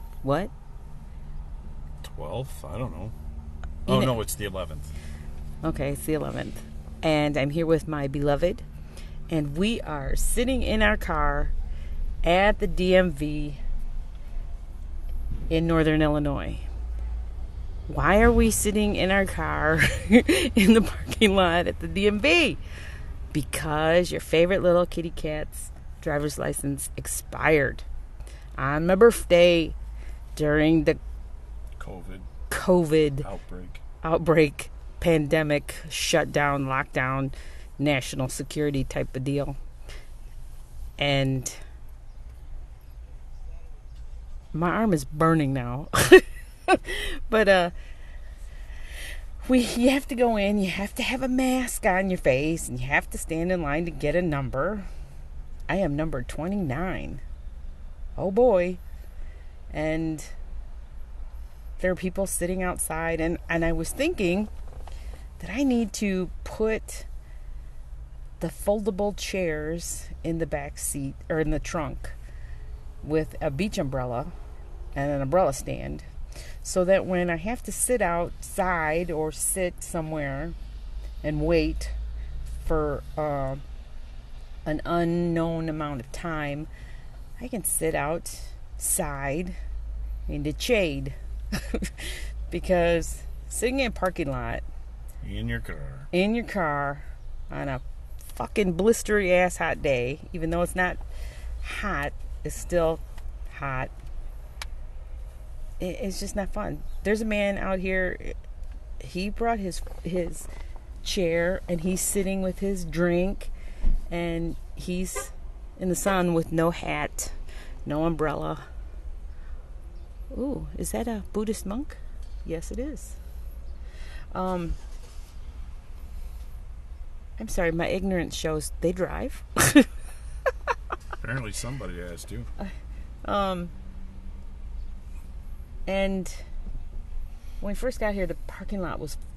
What? 12th? I don't know. Oh, no, it's the 11th. Okay, it's the 11th. And I'm here with my beloved. And we are sitting in our car at the DMV in Northern Illinois. Why are we sitting in our car in the parking lot at the DMV? Because your favorite little kitty cat's driver's license expired on my birthday during the COVID COVID outbreak. outbreak, pandemic, shutdown, lockdown, national security type of deal. And my arm is burning now. but uh we you have to go in, you have to have a mask on your face and you have to stand in line to get a number. I am number 29. Oh boy. And there are people sitting outside and and I was thinking that I need to put the foldable chairs in the back seat or in the trunk with a beach umbrella and an umbrella stand so that when I have to sit outside or sit somewhere and wait for uh, an unknown amount of time, I can sit outside in the shade because sitting in a parking lot In your car. in your car on a fucking blistery ass hot day, even though it's not hot, it's still hot. It, it's just not fun. There's a man out here. He brought his his chair and he's sitting with his drink, and he's in the sun with no hat, no umbrella. Ooh, is that a Buddhist monk? Yes, it is. Um, I'm sorry, my ignorance shows they drive. Apparently somebody asked you. Um, and when we first got here, the parking lot was